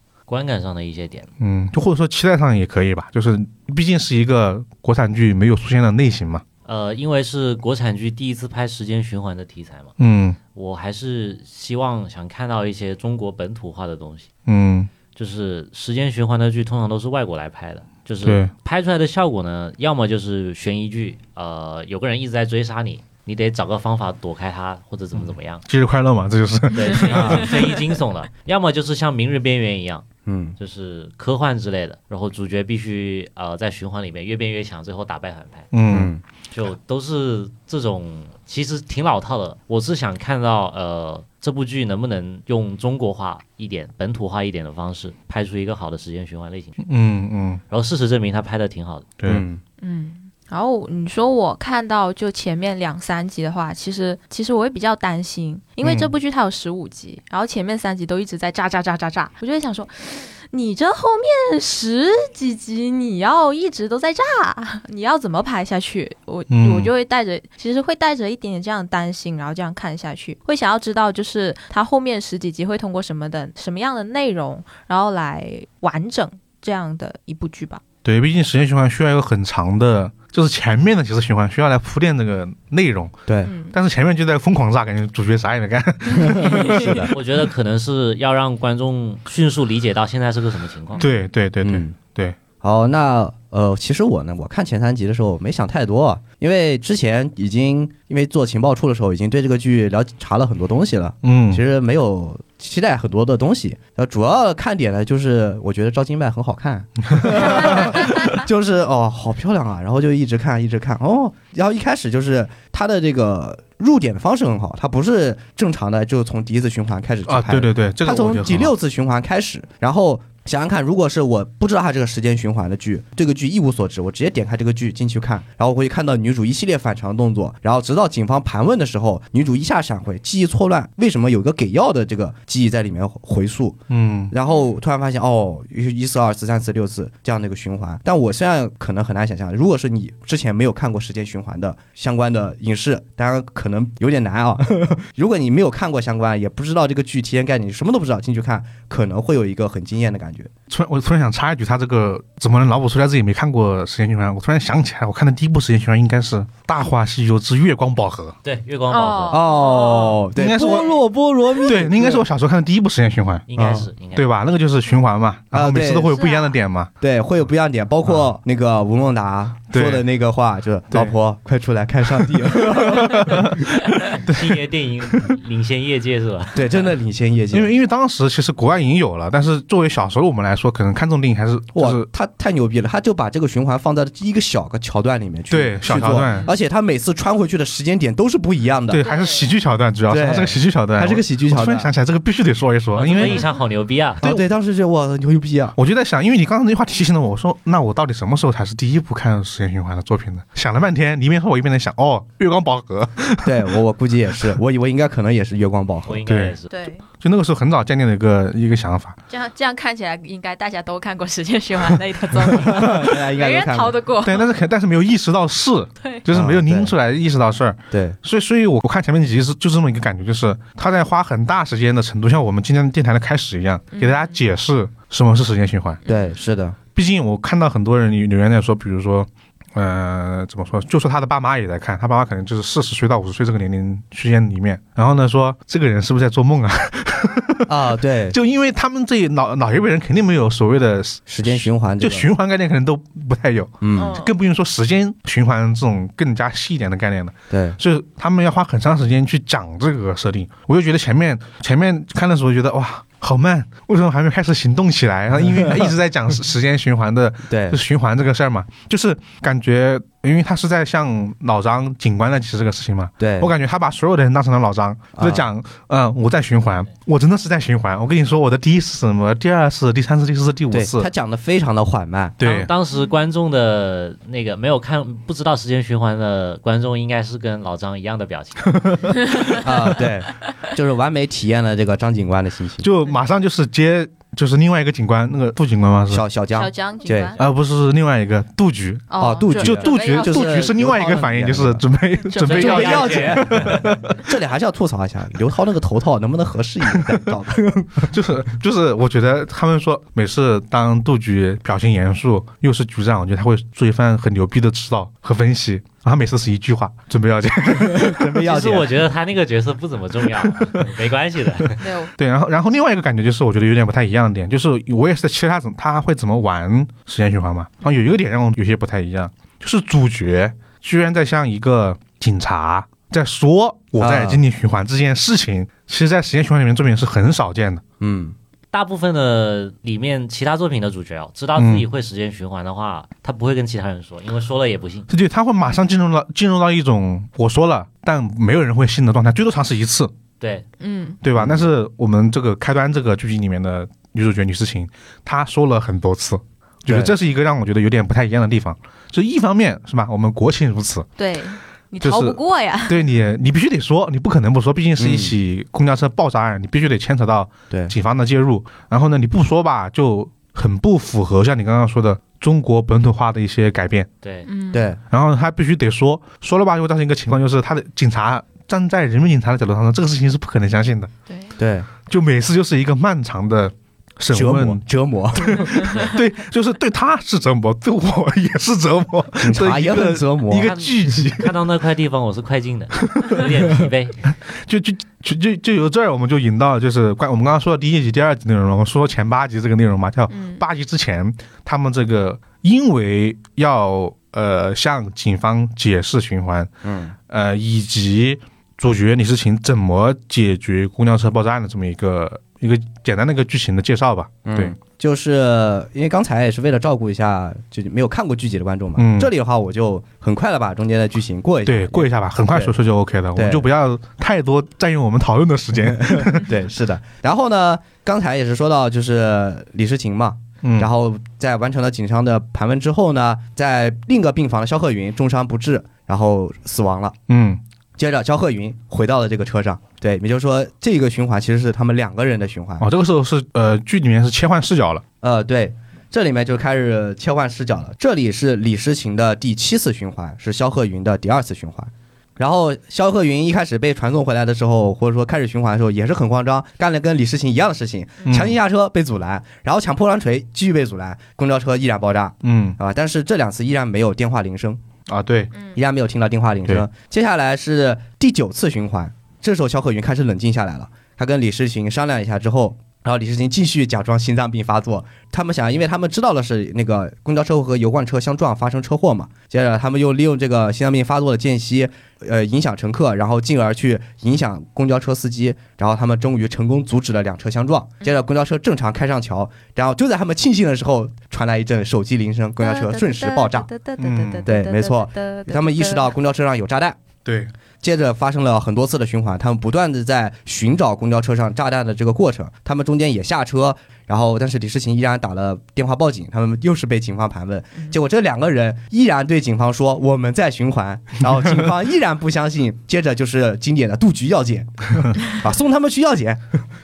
观感上的一些点，嗯，就或者说期待上也可以吧，就是毕竟是一个国产剧没有出现的类型嘛，呃，因为是国产剧第一次拍时间循环的题材嘛，嗯我还是希望想看到一些中国本土化的东西。嗯，就是时间循环的剧通常都是外国来拍的，就是对拍出来的效果呢，要么就是悬疑剧，呃，有个人一直在追杀你，你得找个方法躲开他，或者怎么怎么样，节日快乐嘛，这就是，对，悬疑悬疑惊悚的；要么就是像《明日边缘》一样，嗯，就是科幻之类的，然后主角必须呃在循环里面越变越强，最后打败反派，嗯就都是这种，其实挺老套的。我是想看到呃。这部剧能不能用中国化一点、本土化一点的方式拍出一个好的时间循环类型？嗯嗯，然后事实证明他拍的挺好 的，对，嗯然后你说我看到就前面两三集的话，其实其实我会比较担心，因为这部剧它有十五集，然后前面三集都一直在炸炸炸炸炸，我就会想说，你这后面十几集你要一直都在炸，你要怎么拍下去？我、嗯我就会带着，其实会带着一点点这样的担心，然后这样看下去，会想要知道就是它后面十几集会通过什么的什么样的内容，然后来完整这样的一部剧吧。对，毕竟时间循环需要一个很长的，就是前面的其实循环需要来铺垫这个内容。对，但是前面就在疯狂炸，感觉主角啥也没 干。是的，我觉得可能是要让观众迅速理解到现在是个什么情况。对对对对，嗯对。好，那呃，其实我呢，我看前三集的时候没想太多，因为之前已经因为做情报处的时候，已经对这个剧了查了很多东西了。嗯其，实没有期待很多的东西，呃，主要看点呢就是我觉得赵今麦很 好看， 就是哦，好漂亮啊，然后就一直看一直看哦，然后一开始就是她的这个入点的方式很好，她不是正常的就从第一次循环开始去拍，啊，对对对，这个他我觉从得第很好六次循环开始，然后想想看，如果是我不知道他这个时间循环的剧，这个剧一无所知，我直接点开这个剧进去看，然后我会看到女主一系列反常动作，然后直到警方盘问的时候，女主一下闪回，记忆错乱，为什么有个给药的这个记忆在里面回溯？嗯然后突然发现哦，一四、二四、三四、六四这样的一个循环。但我虽然可能很难想象，如果是你之前没有看过时间循环的相关的影视，当然可能有点难啊。 如果你没有看过相关，也不知道这个剧体验概念，你什么都不知道，进去看可能会有一个很惊艳的感觉。突然我突然想插一句，他这个怎么能脑补出来自己没看过《时间循环》？我突然想起来，我看的第一部《时间循环》应该是《大话西游之月光宝盒对，月光宝盒、哦，对，应该是我菠萝菠萝蜜，》， 对，那应该是我小时候看的第一部《时间循环》，啊应该是应该对吧？那个就是循环嘛，然后啊每次对都会有不一是啊样的点嘛。对会有不一样的点，包括那个吴孟达说的那个话，就是啊对老婆快出来看上帝， 是星爷电影领先业界是吧？对，真的领先业界因。为因为当时其实国外已经有了，但是作为小时候的我们来说，可能看这种电影还是就哇是，他太牛逼了！他就把这个循环放在一个小个桥段里面去，对去小桥做段而且他每次穿回去的时间点都是不一样的，对，还是喜剧桥段，主要是对它是个喜剧桥段，它是个喜剧桥段啊我突然想起来，这个必须得说一说，因这个为印象好牛逼啊！啊，对，当时就哇牛 逼啊！我就在想，因为你刚刚那句话提醒了我，我说那我到底什么时候才是第一部看时间循环的作品呢？想了半天，你一边说我一边在想，哦，《月光宝盒》，对我我估计也是，我以为应该可能也是月光宝 盒我应该对也是。对，就那个时候很早建立了一个一个想法，这样这样看起来应该大家都看过《时间循 环》类的作品，大家应没该人都看逃过。得过。对，但是可但是没有意识到是，对，就是没有啊拎对出来意识到事儿，对，所以，所以我我看前面几集是就这么一个感觉，就是他在花很大时间的程度，像我们今天电台的开始一样，给大家解释什么是时间循环。对，是的，毕竟我看到很多人留言在说，比如说，呃，怎么说？就说他的爸妈也在看，他爸妈可能就是四十岁到五十岁这个年龄区间里面。然后呢，说这个人是不是在做梦啊？ 啊，对，就因为他们这老老一辈人肯定没有所谓的，时间循环这就个，循环概念可能都不太有，哦嗯，更不用说时间循环这种更加细一点的概念了。对，所以他们要花很长时间去讲这个设定。我就觉得前面前面看的时候觉得哇。好慢，为什么还没开始行动起来？然后因为一直在讲时时 间循环的对就，循环这个事儿嘛，就是感觉，因为他是在向老张警官在解释这个事情嘛。对，我感觉他把所有的人当成了老张，啊就讲，嗯、我在循环，我真的是在循环。我跟你说，我的第一次是什么，第二次、第三次、第四次、第五对次他，讲的非常的 缓慢，对当，当时观众的那个没有看不知道时间循环的观众，应该是跟老张一样的表情。啊，对，就是完美体验了这个张警官的心情。就马上就是接，就是另外一个警官，那个杜警官吗？是小小江小，江警对官啊，不是，是另外一个杜局，哦杜准局就准杜备局，要就是杜局是另外一个反应，就是准备 准备备要要要要姐， 这里还是要吐槽一下刘涛那个头套能不能合适一点再搞？就是就是，我觉得他们说每次当杜局表情严肃，又是局长，我觉得他会做一番很牛逼的指导和分析。然后他每次是一句话，准备要见。准备要其实姐，我觉得他那个角色不怎么重要，啊没关系的。没有 对，然后然后另外一个感觉就是，我觉得有点不太一样的点，就是我也是在期待他怎么他会怎么玩时间循环嘛。然后有一个点让我有些不太一样，就是主角居然在像一个警察在说我在啊经历循环这件事情，其实，在时间循环里面作品是很少见的。嗯，大部分的里面其他作品的主角哦，知道自己会时间循环的话，他不会跟其他人说，因为说了也不信。对对，他会马上进入到进入到一种我说了，但没有人会信的状态，最多尝试一次，对，嗯对吧？但是我们这个开端这个剧集里面的女主角吕思晴，她说了很多次，觉得对这是一个让我觉得有点不太一样的地方。就一方面是吧，我们国情如此，对，你就是逃不过呀。对你你必须得说，你不可能不说，毕竟是一起公交车爆炸案，你必须得牵扯到对，警方的介入。然后呢，你不说吧，就很不符合像你刚刚说的中国本土化的一些改变。对，嗯，对，然后他必须得说，说了吧，就会造成一个情况，就是他的警察站在人民警察的角度上说，这个事情是不可能相信的。对，对，就每次就是一个漫长的审折磨问，折磨， 对，就是对他是折磨，对我也是折 磨，警察也很折磨一。个聚集，看到那块地方我是快进的，有点疲 惫。就就就就就由这儿，我们就引到就是关我们刚刚说的第一集、第二集内容了，我说前八集这个内容嘛，叫嗯八集之前他们这个因为要呃向警方解释循环，嗯，呃，以及主角李世勤怎么解决公交车爆炸案的这么一个一个简单的一个剧情的介绍吧。对，就是因为刚才也是为了照顾一下就没有看过剧集的观众嘛，嗯这里的话我就很快的把中间的剧情过一下，对，过一下吧，很快说说就 OK 了，我对们就不要太多占用我们讨论的时间。 对，是的。然后呢，刚才也是说到就是李诗情嘛，嗯，然后后在完成了警方的盘问之后呢，在另一个病房的肖鹤云重伤不治，然后死亡了。嗯接着，肖鹤云回到了这个车上，对，也就是说，这个循环其实是他们两个人的循环。哦，这个时候是呃剧里面是切换视角了。呃，对，这里面就开始切换视角了。这里是李诗情的第七次循环，是肖鹤云的第二次循环。然后肖鹤云一开始被传送回来的时候，或者说开始循环的时候，也是很慌张，干了跟李诗情一样的事情，嗯强行下车被阻拦，然后抢破窗锤继续被阻拦，公交车依然爆炸嗯啊！但是这两次依然没有电话铃声，啊，对，嗯依然没有听到电话铃对声。接下来是第九次循环，这时候肖鹤云开始冷静下来了，他跟李世群商量一下之后。然后李世群继续假装心脏病发作，他们想，因为他们知道了是那个公交车和油罐车相撞发生车祸嘛，接着他们又利用这个心脏病发作的间隙，呃，影响乘客，然后进而去影响公交车司机，然后他们终于成功阻止了两车相撞，接着公交车正常开上桥，然后就在他们庆幸的时候，传来一阵手机铃声，公交车瞬时爆炸，。嗯对没错，他们意识到公交车上有炸弹，对，接着发生了很多次的循环，他们不断的在寻找公交车上炸弹的这个过程，他们中间也下车，然后但是李世琴依然打了电话报警，他们又是被警方盘问，结果这两个人依然对警方说我们在循环，然后警方依然不相信，接着就是经典的杜局要检， 啊送他们去要检，